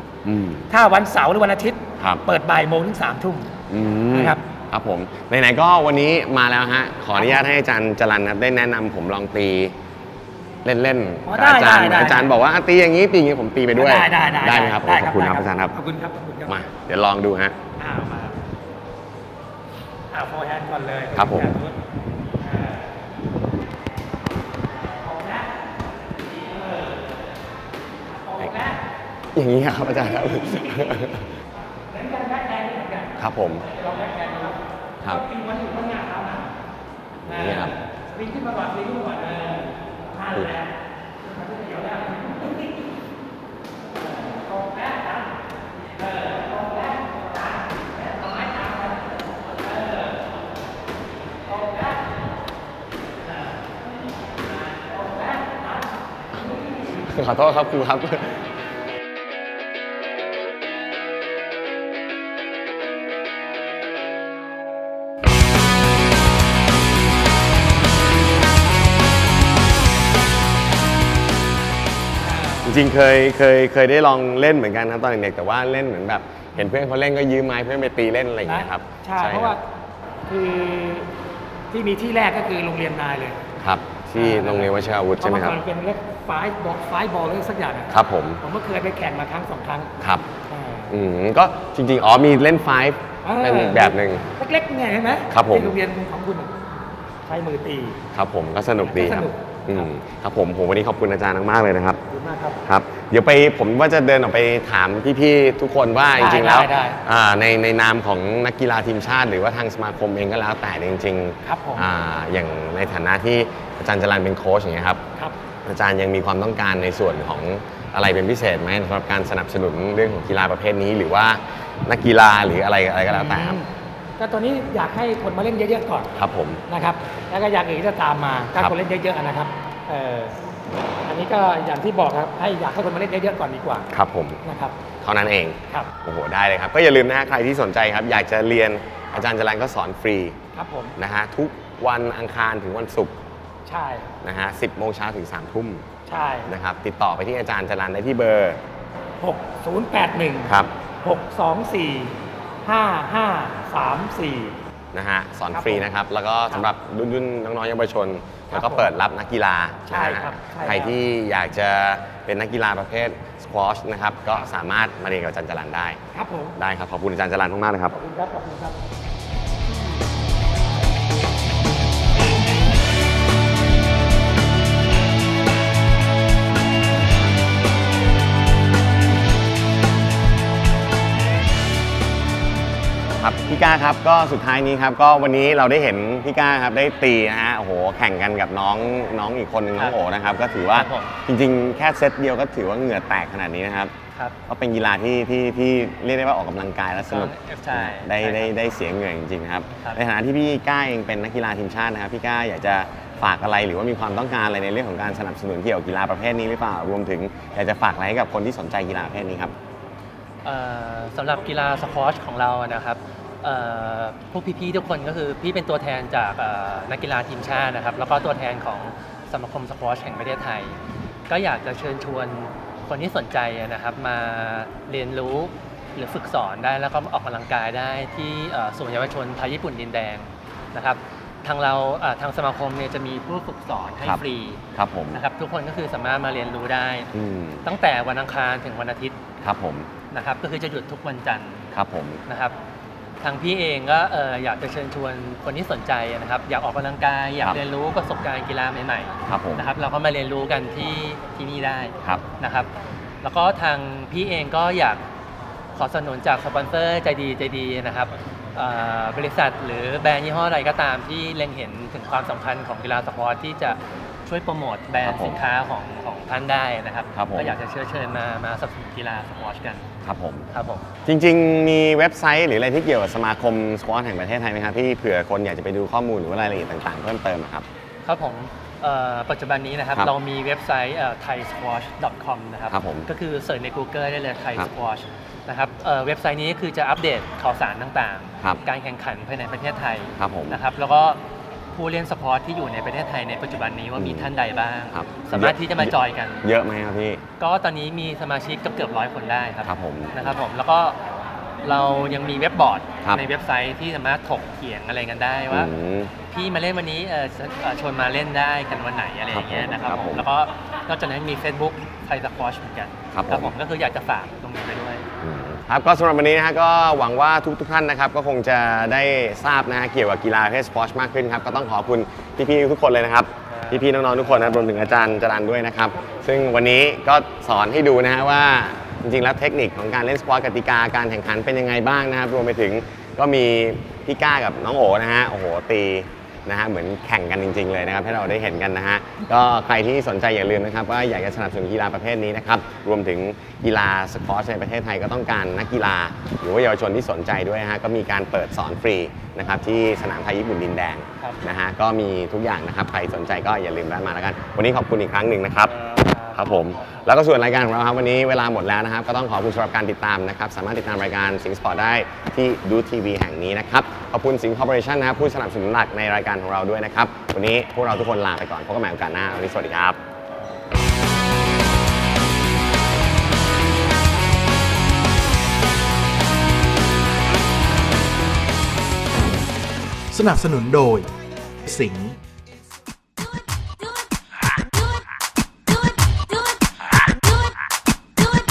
อืมถ้าวันเสาร์หรือวันอาทิตย์ ครับเปิดบ่ายโมงถึง3ทุ่ม อืมนะครับ ครับผมไหนๆก็วันนี้มาแล้วฮะขออนุญาตให้อาจารย์จรันครับได้แนะนำผมลองตี เล่นอ๋อๆกับอาจารย์ ได้ได้อาจารย์บอกว่าอะตีอย่างนี้ตีอย่างนี้ผมตีไปด้วยได้ได้ได้ไหมครับโอ้ขอบคุณครับอาจารย์ครับขอบคุณครับขอบคุณครับมาเดี๋ยวลองดูฮะ อ้าวมาอ้าวโฟร์แฮนด์ก่อนเลยครับผม อ่าออกแล้วเออออกแล้วอย่างนี้ครับอาจารย์ครับ เหมือนกันแบ็คแฮนด์เหมือนกันครับผม ลองแบ็คแฮนด์ดูครับปีวันอยู่ข้างหน้าเขานะนี่ครับวิ่งขึ้นมาก่อนวิ่งขึ้นมาก่อนเออนั่นแหละมันจะเดี๋ยวแล้วตรงแล้วดันเออตรงแล้วดันแล้วเอาไม้ตามไปเออตรงแล้วเออตรงแล้วดัน ขอโทษครับครูครับ จริงๆเคยเคยเคยได้ลองเล่นเหมือนกันครับตอนเด็กๆแต่ว่าเล่นเหมือนแบบเห็นเพื่อนเขาเล่นก็ยืมไม้เพื่อนไปตีเล่นอะไรอย่างเงี้ยครับใช่เพราะคว่าบคือที่มีที่แรกก็คือโรงเรียนนายเลยครับ ที่โรงเรียนวชิราวุธใช่ไหมครับเพาะเมื่อก่อนเป็นเรียกไฟบอลไฟบอลหรือสักอย่างอะครับผมผมก็เคยไปแข่งมาครั้งสองครั้งครับอ่าอืมก็จริงๆอ๋อมีเล่นไฟฟ์อ่าเป็นอีกแบบหนึ่งเล็กๆไงเห็นไหมครับผมที่โรงเรียนของคุณอะใช้มือตีครับผมก็สนุกดีก็คสรับนุก อืมครับผมผมวันนี้ขอบคุณอาจารย์มากๆเลยนะครับขอบคุณมากครับ ครับ เดี๋ยวไปผมว่าจะเดินออกไปถามพี่ๆทุกคนว่าได้จริงๆแล้วได้ได้อ่าในในนามของนักกีฬาทีมชาติ หรือว่าทางสมาคมเองก็แล้วแต่จริงๆครับผมอ่าอย่างในฐานะที่อาจารย์จรันเป็นโค้ชอย่างเงี้ยครับ ครับ อาจารย์ยังมีความต้องการในส่วนของอะไรเป็นพิเศษไหมสำหรับการสนับสนุนเรื่องของกีฬาประเภทนี้ หรือว่านักกีฬาหรืออะไรอะไรก็แล้วแต่ครับอืม ก็ตัวนี้อยากให้คนมาเล่นเยอะๆก่อนครับผมนะครับแล้วก็อย่างอื่นก็จะตามมาการครับคนเล่นเยอะๆนะครับเอ่ออันนี้ก็อย่างที่บอกครับให้อยากให้คนมาเล่นเยอะๆก่อนดีกว่าครับผมนะครับเท่านั้นเองครับโอ้โหได้เลยครับ ก็อย่าลืมนะฮะใครที่สนใจครับ อยากจะเรียนอาจารย์จรันก็สอนฟรีครับผมนะฮะทุกวันอังคารถึงวันศุกร์ใช่นะฮะ10โมงเช้าถึง3ทุ่มใช่นะครับติดต่อไปที่อาจารย์จรันได้ที่เบอร์หกศูนย์แปดหนึ่งครับห กสองสี่ห้าห้าสามสี่นะฮะสอนครับฟรีนะครับ แล้วก็สำหรับรุ่นรุ่นน้องๆเยาวชนครับแล้วก็เปิดรับนักกีฬาใช่นะฮะครับใช่ใครที่อยากจะเป็นนักกีฬาประเภทสควอชนะครับ ก็สามารถมาเรียนกับอาจารย์จรันได้ ครับผมได้ครับ ขอบคุณอาจารย์จรันมากๆนะครับ ขอบคุณครับขอบคุณครับ ครับพี่ก้าครับก็สุดท้ายนี้ครับก็วันนี้เราได้เห็นพี่ก้าครับได้ตีนะฮะโอ้โหแข่งกันกับน้องน้องอีกคนนึงน้องโอนะครับก็ถือว่าครับผมจริง ๆ แค่เซตเดียวก็ถือว่าเหงื่อแตกขนาดนี้นะครับครับก็เป็นกีฬาที่ที่ที่เรียกได้ว่าออกกำลังกายและสนุกใช่ได้ใช่ได้ครับได้เสียเหงื่อจริงๆนะครับครับในฐานะที่พี่ก้าเองเป็นนักกีฬาทีมชาตินะครับพี่ก้าอยากจะฝากอะไรหรือว่ามีความต้องการอะไรในเรื่องของการสนับสนุนเกี่ยวกับกีฬาประเภทนี้หรือเปล่ารวมถึงอยากจะฝากอะไรให้กับคนที่สนใจกีฬาประเภทนี้ครับเอ่อ สำหรับกีฬาสควอชของเราอะนะครับเอ่อพวกพี่ๆทุกคนก็คือพี่เป็นตัวแทนจากเอ่อนักกีฬาทีมชาตินะครับ แล้วก็ตัวแทนของสมาคมสควอชแห่งประเทศไทย ก็อยากจะเชิญชวนคนที่สนใจอะนะครับ มาเรียนรู้หรือฝึกสอนได้แล้วก็ออกกำลังกายได้ที่เอ่อศูนย์เยาวชนไทยญี่ปุ่นดินแดงนะครับทางเราเอ่อทางสมาคมเนี่ยจะมีผู้ฝึกสอนให้ครับฟรีครับผมนะครับทุกคนก็คือสามารถมาเรียนรู้ได้อืมตั้งแต่วันอังคารถึงวันอาทิตย์ ครับผมนะครับก็คือจะหยุดทุกวันจันทร์ครับผมนะครับทางพี่เองก็เอ่ออยากจะเชิญชวนคนที่สนใจนะครับ อยากออกกำลังกายอยากครับเรียนรู้ประสบการณ์กีฬาใหม่ครับผมๆนะครับเราก็มาเรียนรู้กันที่ที่นี่ได้ครับนะครับ แล้วก็ทางพี่เองก็อยากขอสนับสนุนจากสปอนเซอร์ใจดีใจดีนะครับเอ่อบริษัทหรือแบรนด์ยี่ห้ออะไรก็ตามที่เล็งเห็นถึงความสำคัญของกีฬาสปอร์ตที่จะ ช่วยโปรโมทแบรนครับด์ผมสินค้าของของท่านได้นะครับครับผม ก็อยากจะเชิญเชิญมามาสนับสนุนกีฬาสปอร์ตกันครับผม ครับผมจริง ๆ มีเว็บไซต์หรืออะไรที่เกี่ยวกับสมาคมสควอตแห่งประเทศไทยไหมครับที่เผื่อคนอยากจะไปดูข้อมูลหรือว่ารายละเอียดต่าง ๆ เพิ่มเติมอะครับ ครับผมเอ่อปัจจุบันนี้นะครับครับเรามีเว็บไซต์ thaisquash.com นะครับครับผมก็คือเสิร์ชใน Google ได้เลย Thai ครับ Squash นะครับเอ่อเว็บไซต์นี้คือจะอัปเดตข่าวสารต่างครับ ๆ การแข่งขันภายในประเทศไทย ครับผม นะครับแล้วก็ ผู้เล่นสปอร์ตที่อยู่ในประเทศไทยในปัจจุบันนี้ว่ามีอืมท่านใดบ้างครับ สามารถที่จะมาจอยกัน เยอะไหมครับพี่ ก็ตอนนี้มีสมาชิกเกือบเกือบร้อยคนได้ครับครับผมนะครับผมแล้วก็เรายังมีเว็บบอร์ดครับในเว็บไซต์ที่สามารถถกเถียงอะไรกันได้ว่าอืมพี่มาเล่นวันนี้เอ่อชเอ่อชวนมาเล่นได้กันวันไหนอะไรอย่างเงี้ยนะครับครับผผมมแล้วก็นอกจากนั้นมี Facebook ไทยสควอชเหมือนกันครับผมก็คืออยากจะฝากตรงนี้ไปด้วยอืม ครับก็สำหรับวันนี้นะฮะก็หวังว่าทุกทุกๆท่านนะครับก็คงจะได้ทราบนะฮะเกี่ยวกับกีฬาประเภทสปอร์ตมากขึ้นครับก็ต้องขอบคุณพี่ๆทุกคนเลยนะครับครับพี่ๆน้องๆทุกคนนะรวมถึงอาจารย์จรันด้วยนะครับ ซึ่งวันนี้ก็สอนให้ดูนะฮะว่าจริงๆแล้วเทคนิคของการเล่นสปอร์ตกติกาการแข่งขันเป็นยังไงบ้างนะครับรวมไปถึงก็มีพี่ก้ากับน้องโอนะฮะโอ้โหตี นะฮะเหมือนแข่งกันจริง ๆ เลยนะครับให้เราได้เห็นกันนะฮะก็ใครที่สนใจอย่าลืมนะครับว่าอยากจะสนับสนุนกีฬาประเภทนี้นะครับรวมถึงกีฬาสควอชในประเทศไทยก็ต้องการนักกีฬา หรือว่าเยาวชนที่สนใจด้วยนะฮะก็มีการเปิดสอนฟรีนะครับที่สนามไทยญี่ปุ่นดินแดงครับนะฮะก็มีทุกอย่างนะครับใครสนใจก็อย่าลืมแวะมาแล้วกัน วันนี้ขอบคุณอีกครั้งหนึ่งนะครับ ครับผม แล้วก็ส่วนรายการของเราครับวันนี้เวลาหมดแล้วนะครับ ก็ต้องขอบคุณสำหรับการติดตามนะครับ สามารถติดตามรายการสิงสปอร์ตได้ที่ดูทีวีแห่งนี้นะครับ ขอบคุณสิงคอร์ปอเรชั่นนะครับผู้สนับสนุนหลักในรายการของเราด้วยนะครับ วันนี้พวกเราทุกคนลาไปก่อนพบกันใหม่โอกาสหน้าวันนี้สวัสดีครับสนับสนุนโดย สิงห์